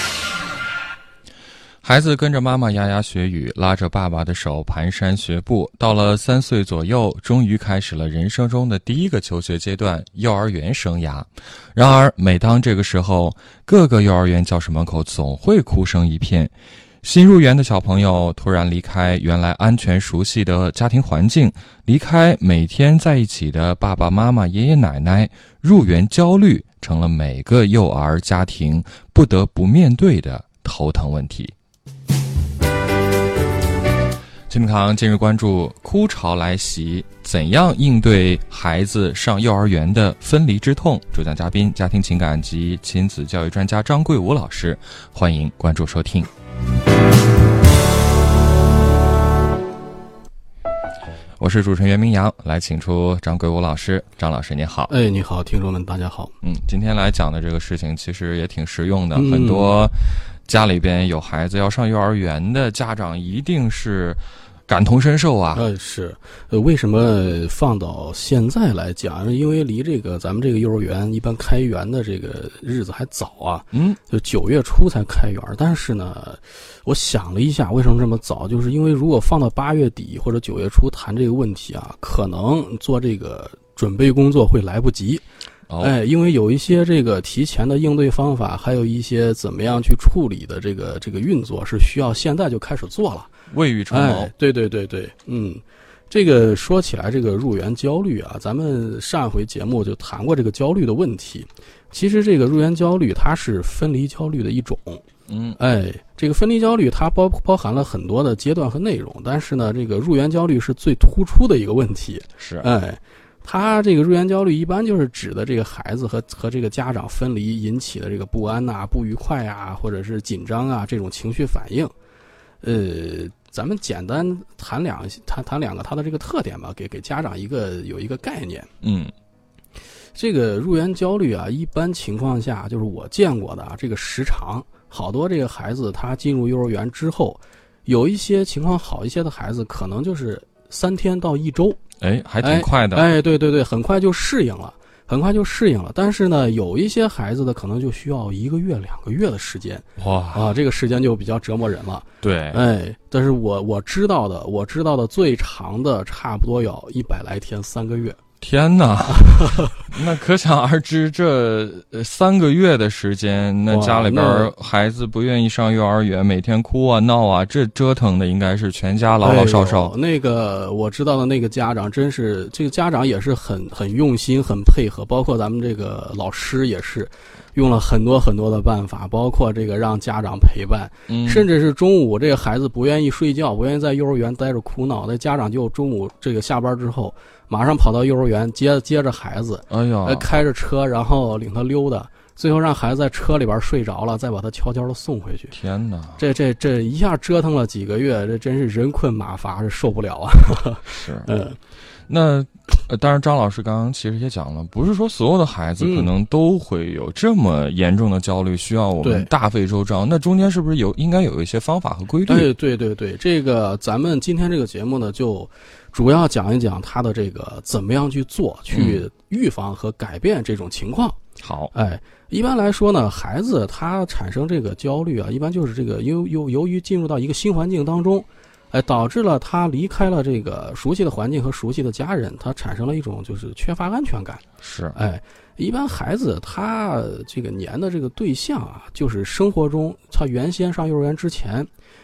孩子跟着妈妈牙牙学语，拉着爸爸的手蹒跚学步。到了三岁左右，终于开始了人生中的第一个求学阶段——幼儿园生涯。然而，每当这个时候，各个幼儿园教室门口总会哭声一片。新入园的小朋友突然离开原来安全熟悉的家庭环境，离开每天在一起的爸爸妈妈、爷爷奶奶，入园焦虑成了每个幼儿家庭不得不面对的头疼问题。金堂近日关注哭潮来袭，怎样应对孩子上幼儿园的分离之痛？主讲嘉宾：家庭情感及亲子教育专家张桂武老师，欢迎关注收听。我是主持人袁明阳，来请出张桂武老师。张老师您好，哎，你好，听众们，大家好。嗯，今天来讲的这个事情其实也挺实用的，嗯很多家里边有孩子要上幼儿园的家长一定是感同身受啊。呃，是，呃，为什么放到现在来讲？因为离这个咱们这个幼儿园一般开园的这个日子还早啊，嗯就九月初才开园。但是呢，我想了一下，为什么这么早？就是因为如果放到八月底或者九月初谈这个问题啊，可能做这个准备工作会来不及。哦，哎，因为有一些这个提前的应对方法，还有一些怎么样去处理的这个这个运作，是需要现在就开始做了。未雨绸缪哎。，对对对对，嗯，这个说起来，这个入园焦虑啊，咱们上回节目就谈过这个焦虑的问题。其实这个入园焦虑，它是分离焦虑的一种。嗯哎，这个分离焦虑它包包含了很多的阶段和内容，但是呢，这个入园焦虑是最突出的一个问题。是，哎，他这个入园焦虑一般就是指的这个孩子和和这个家长分离引起的这个不安呐、不愉快啊，或者是紧张啊这种情绪反应。呃，咱们简单谈两谈谈两个它的这个特点吧，给给家长一个有一个概念。嗯这个入园焦虑啊，一般情况下就是我见过的啊，这个时长，好多这个孩子他进入幼儿园之后，有一些情况好一些的孩子，可能就是三天到一周。哎，还挺快的。哎，对对对，很快就适应了，很快就适应了。但是呢，有一些孩子的可能就需要一个月、两个月的时间哇，啊，这个时间就比较折磨人了。对，哎，但是我我知道的，我知道的最长的差不多有一百来天，三个月。天 哪，那可想而知，这呃三个月的时间，那哇家里边那儿孩子不愿意上幼儿园，每天哭啊闹啊，这折腾的应该是全家老老少少哎呦。那个我知道的那个家长，真是这个家长也是很很用心、很配合，包括咱们这个老师也是，用了很多很多的办法，包括这个让家长陪伴。嗯，甚至是中午这个孩子不愿意睡觉，不愿意在幼儿园待着哭闹，那家长就中午这个下班之后，马上跑到幼儿园接接着孩子，哎呃，呦，开着车然后领他溜达，最后让孩子在车里边睡着了，再把他悄悄的送回去。天哪，这这这一下折腾了几个月，这真是人困马乏，是受不了啊！是嗯，那。呃，当然，张老师刚刚其实也讲了，不是说所有的孩子嗯可能都会有这么严重的焦虑，需要我们对大费周章。那中间是不是有应该有一些方法和规律？哎，对对对，这个咱们今天这个节目呢，就主要讲一讲他的这个怎么样去做，去预防和改变这种情况。好，哎，一般来说呢，孩子他产生这个焦虑啊，一般就是这个由由由于进入到一个新环境当中，哎，导致了他离开了这个熟悉的环境和熟悉的家人，他产生了一种就是缺乏安全感。是，哎，一般孩子他这个粘的这个对象啊，就是生活中他原先上幼儿园之前。